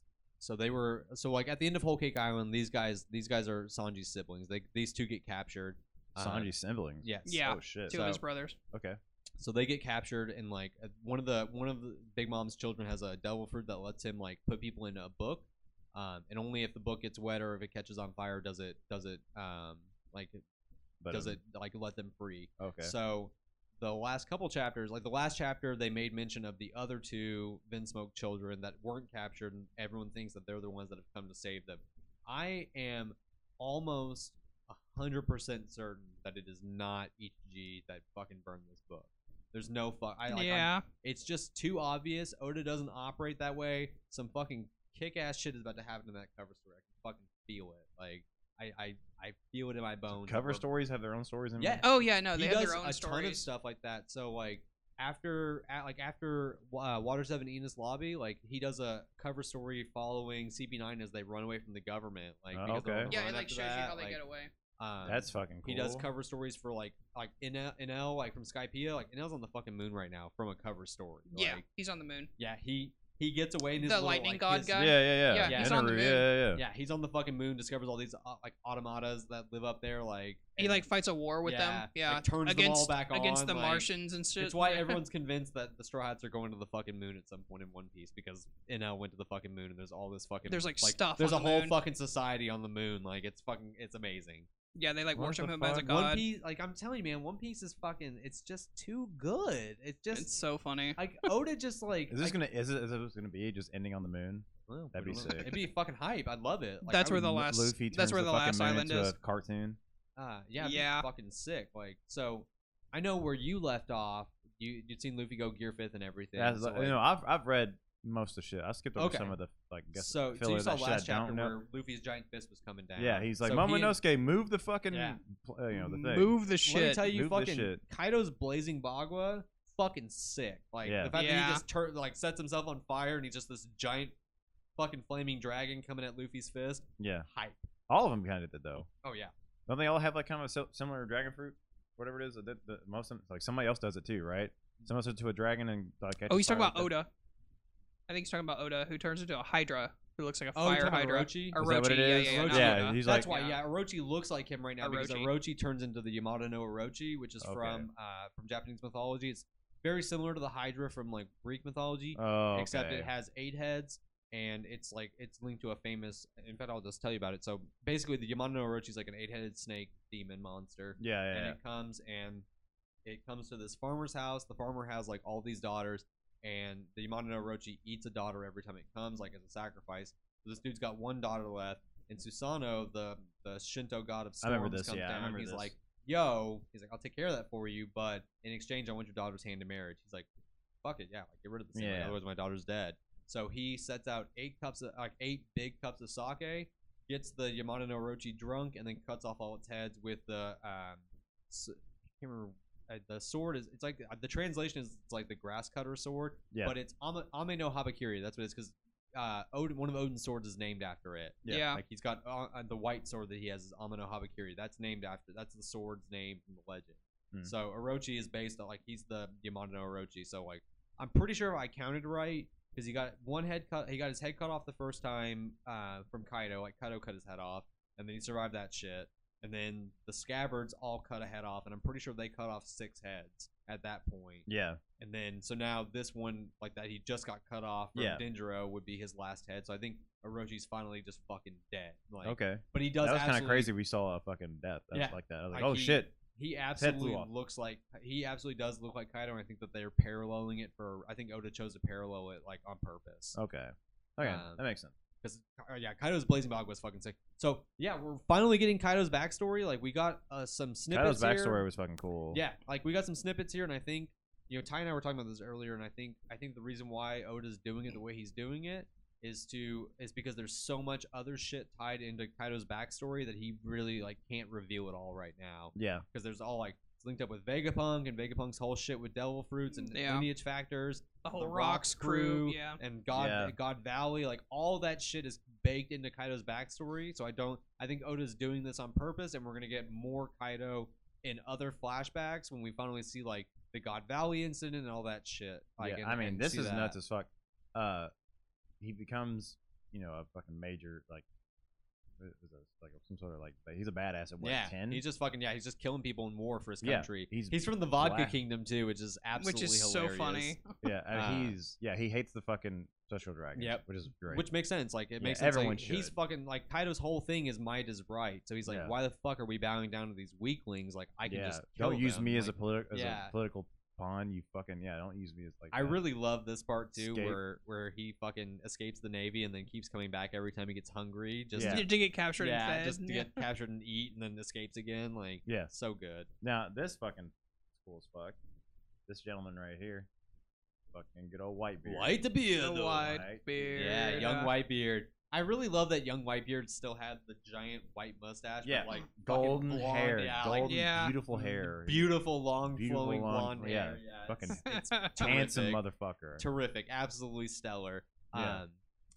so they were so like at the end of Whole Cake Island, these guys these guys are Sanji's siblings. They these two get captured. Uh, Sanji's siblings. Yes. Yeah, Oh shit. two of his So- brothers. okay. So they get captured and like uh, one of the one of the Big Mom's children has a devil fruit that lets him like put people in a book, um, and only if the book gets wet or if it catches on fire does it does it um like But does um, it like let them free. Okay. So the last couple chapters, like the last chapter, they made mention of the other two Vinsmoke children that weren't captured, and everyone thinks that they're the ones that have come to save them. I am almost hundred percent certain that it is not Ichiji that fucking burned this book. There's no fuck. I like. I'm- yeah, it's just too obvious. Oda doesn't operate that way. Some fucking kick-ass shit is about to happen in that cover story. I can fucking feel it. Like I, I, I feel it in my bones. Cover from- stories have their own stories in Yeah. Oh yeah, no, he they does have their own a stories. ton of stuff like that. So like after at, like after uh, Water Seven Enos Lobby, like he does a cover story following CP9 as they run away from the government. Like Oh, because they're okay. on the Yeah, run it like after shows that, you how they like, get away. um, That's fucking cool. He does cover stories for like like NL, NL like from Skypea. Like NL's on the fucking moon right now from a cover story. Yeah, Like, he's on the moon. yeah. He he gets away in his The little, lightning like, god his- Yeah, guy? yeah, yeah. Yeah, he's Inner on the Ru- moon. Yeah, yeah, yeah. Yeah, he's on the fucking moon. Discovers all these uh, like automatas that live up there. Like He like fights a war with them. Yeah, like, turns them all against back against on, the like, Martians and shit. It's why everyone's convinced that the Straw Hats are going to the fucking moon at some point in One Piece because NL went to the fucking moon and there's all this fucking There's, like, stuff There's on a the whole moon. fucking society on the moon. Like it's fucking it's amazing. Yeah, they like What worship the him as a fuck? One god. Piece, like I'm telling you, man, One Piece is fucking. It's just too good. It's just It's so funny. like Oda just like. Is this I- gonna is it, is this gonna be just ending on the moon? well, That'd be we don't know. sick. It'd be fucking hype. I'd love it. Like, That's I where would the M- last- Luffy that's turns where the fucking last moon island into is. a cartoon. Uh, yeah, it'd be Yeah. fucking sick. Like, so I know where you left off. You you'd seen Luffy go gear fifth and everything. That's so, like- you know, I've I've read most of the shit. I skipped over Okay. some of the like like, guess so, so filler you saw that shit last I chapter don't know. where Luffy's giant fist was coming down. Yeah, he's like So he and- Momonosuke, move the fucking Yeah. pl- uh, you know the thing. Move Let the me shit. tell you, Move this fucking shit. Kaido's blazing Bagua, fucking sick. Like Yeah. the fact that Yeah. he just tur- like sets himself on fire and he's just this giant fucking flaming dragon coming at Luffy's fist. Yeah, Hype. all of them kind of did though. Oh yeah. Don't they all have like kind of a sil- similar dragon fruit, whatever it is? that that- that most of them, like somebody else does it too, right? Mm-hmm. Someone else to a dragon and like. catches oh, he's talking fire about with it. Oda. I think he's talking about Oda, who turns into a Hydra, who looks like a Oh, you're fire talking Hydra. about Orochi? Is that what Orochi, it yeah, is? yeah, yeah, not Yeah, Oda. he's That's like- why, yeah. Orochi looks like him right now because Orochi. Orochi turns into the Yamato no Orochi, which is Okay. from uh, from Japanese mythology. It's very similar to the Hydra from like Greek mythology, Oh, except it okay. has eight heads and it's like it's linked to a famous. In fact, I'll just tell you about it. So basically, the Yamato no Orochi is like an eight-headed snake demon monster. Yeah, yeah, and yeah. it comes and it comes to this farmer's house. The farmer has like all these daughters, and the Yamato no Orochi eats a daughter every time it comes, like as a sacrifice. So this dude's got one daughter left, and Susano, the the Shinto god of I storms, remember this, comes yeah, I down. remember he's this. like, "Yo," he's like, "I'll take care of that for you, but in exchange, I want your daughter's hand in marriage." He's like, "Fuck it, yeah, like, get rid of this, thing, like, Yeah. otherwise my daughter's dead." So he sets out eight cups, of, like eight big cups of sake, gets the Yamato no Orochi drunk, and then cuts off all its heads with the um, s- I can't remember. Uh, the sword is it's like uh, the translation is it's like the grass cutter sword, Yeah. but it's Ame, Ame no Habakiri. That's what it's because uh, Odin, one of Odin's swords is named after it. Yeah, Yeah. Like he's got uh, uh, the white sword that he has is Amano Habakiri. That's named after that's the sword's name from the legend. Hmm. So Orochi is based on like he's the Yamato no Orochi. So like I'm pretty sure if I counted right because he got one head cut. He got his head cut off the first time uh, from Kaido. Like Kaido cut his head off, and then he survived that shit. And then the scabbards all cut a head off, and I'm pretty sure they cut off six heads at that point. yeah, And then so now this one like that he just got cut off from Yeah. Dendro would be his last head. So I think Orochi's finally just fucking dead. Like, okay. but he does. That was kind of absolutely- crazy. We saw a fucking death that was Yeah. like that. I was Like, like, oh he- shit. He flew absolutely off. looks like he absolutely does look like Kaido. And I think that they're paralleling it for. I think Oda chose to parallel it like on purpose. Okay, okay, Um, that makes sense. Because yeah, Kaido's blazing bog was fucking sick. So yeah, we're finally getting Kaido's backstory. Like we got uh, some snippets. Kaido's backstory here. was fucking cool. Yeah, like we got some snippets here, and I think you know Ty and I were talking about this earlier, and I think I think the reason why Oda's doing it the way he's doing it is to is because there's so much other shit tied into Kaido's backstory that he really like can't reveal it all right now yeah. because there's all like it's linked up with Vegapunk and Vegapunk's whole shit with Devil Fruits and Yeah. lineage factors the whole the Rocks rocks, crew. crew, Yeah, and God Yeah. God Valley, like all that shit is baked into Kaido's backstory. So I don't I think Oda's doing this on purpose and we're gonna get more Kaido in other flashbacks when we finally see like the God Valley incident and all that shit. Like, yeah, and- I mean, and this see is that. nuts as fuck. Uh, he becomes, you know, a fucking major like, what is this? like some sort of like. but He's a badass at what yeah, ten? he's just fucking yeah, he's just killing people in war for his Yeah, country. he's he's from the Vodka black. Kingdom too, which is which absolutely is so hilarious. funny. yeah, and uh, he's yeah. He hates the fucking special dragon. Yep. which is great. Which makes sense. Like it Yeah, makes sense. everyone like, he's should. fucking like Kaido's whole thing is might is right. So he's like, Yeah. why the fuck are we bowing down to these weaklings? Like I can yeah, just kill don't use them. me as a Like, political as yeah. a political pawn. You fucking yeah. Don't use me as like. I that. really love this part too, Escape. where where he fucking escapes the navy and then keeps coming back every time he gets hungry, just Yeah. to, You did get captured yeah, and fed. just to yeah. get captured and eat, and then escapes again. Like yeah. so good. Now this fucking is cool as fuck. This gentleman right here, fucking good old white beard. White the beard, the wide white beard. beard. yeah, uh, young Whitebeard. I really love that young Whitebeard still had the giant white mustache, Yeah, but like fucking golden blonde, hair, yeah, Mm-hmm. like, golden Yeah. beautiful hair, beautiful long Beautiful flowing long- blonde yeah, hair. Yeah, fucking- it's- it's handsome terrific. motherfucker. terrific, absolutely stellar. Yeah. Um,